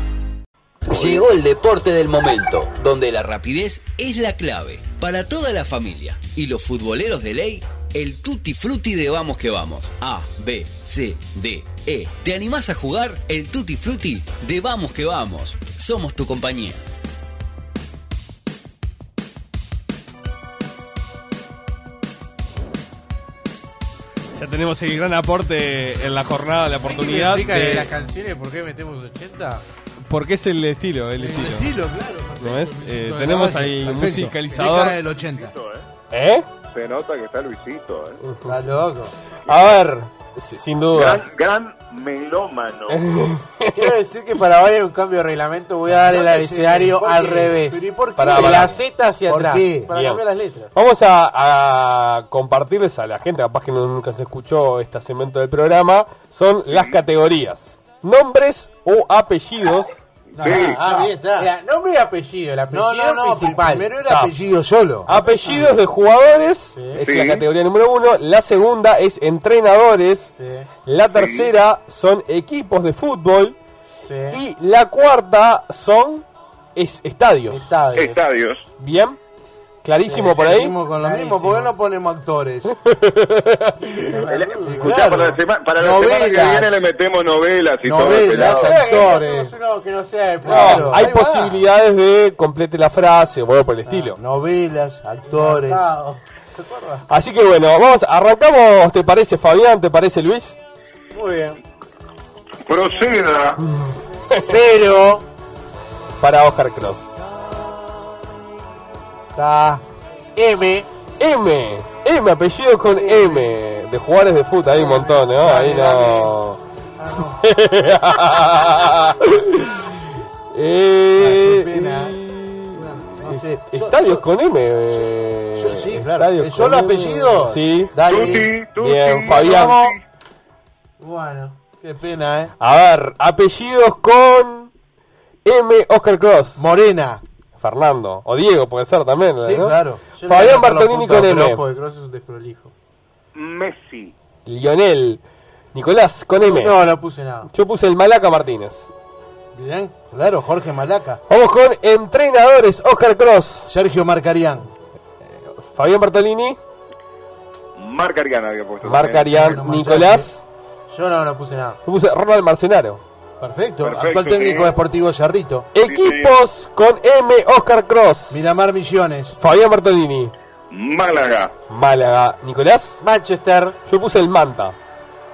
Llegó el deporte del momento, donde la rapidez es la clave para toda la familia. Y los futboleros de ley, el tutti frutti de vamos que vamos. A, B, C, D, E. ¿Te animás a jugar el tutti frutti de vamos que vamos? Somos tu compañía. Ya tenemos el gran aporte en la jornada, la oportunidad ¿Me explica de... las canciones por qué metemos 80? Porque es el estilo, el, estilo. estilo, claro. ¿No es? Luisito Eh, tenemos ahí un musicalizador. Década del 80. ¿Eh? Se nota que está Luisito, ¿eh? Está loco. A ver, si- sin Gran, duda. gran melómano. Quiero decir que para hoy hay un cambio de reglamento. Voy a dar el No abecedario sé, ¿por al qué? revés. ¿Pero y por qué? Pará, de la Z hacia ¿Por atrás. qué? Para Bien. cambiar las letras. Vamos a, a compartirles a la gente, capaz que nunca se escuchó este segmento del programa, son las categorías. Nombres o apellidos. Sí. Ah, bien, está. Mira, nombre y apellido. El apellido No, no, no. principal. Primero era apellido solo. Apellidos de jugadores, es Sí. la categoría número uno. La segunda es entrenadores. Sí, La tercera son equipos de fútbol. sí. Y la cuarta son es estadios. Estadio. Estadios. Bien, clarísimo por ahí. Con lo mismo, ¿por qué no ponemos actores? Escuchá, Claro. para la, sema- para la semana que viene le metemos novelas y Novelas, todo. actores. Que no sea de No, plano. hay va. posibilidades de complete la frase o algo por el estilo. Novelas, actores. Así que bueno, vamos, arrancamos, ¿te parece Fabián? ¿Te parece Luis? Muy bien. Proceda. Cero. Para Oscar Cross. K. M. M, M, apellido con M, de jugadores de fútbol, hay un montón, ¿no? Ahí no. Eh, eh, Estadios yo- con M. eh, Yo sí, estadios ¿El solo apellido? Sí. Dale. Tuti, tuti. Bien, Fabián. Bueno. Qué pena, ¿eh? A ver, apellidos con M, Oscar Cross. Morena. Fernando. O Diego, puede ser también. Sí, ¿no? claro. Yo Fabián Bartolini con M. Porque Cross es un desprolijo. Messi. Lionel. Nicolás con M. No, no puse nada. Yo puse el Malaca Martínez. Bien, claro, Jorge Malaca. Vamos con entrenadores, Oscar Cross. Sergio Marcarián. Fabián Bartolini. Marc Ariana había puesto. Marc Arián. no Nicolás. Yo no, no puse nada. Yo puse Ronald Marcenaro. Perfecto. Perfecto, Actual técnico sí. deportivo Cerrito. Equipos con M, Oscar Cross. Miramar Misiones. Fabián Bartolini. Málaga. Málaga. Nicolás. Manchester. Yo puse el Manta,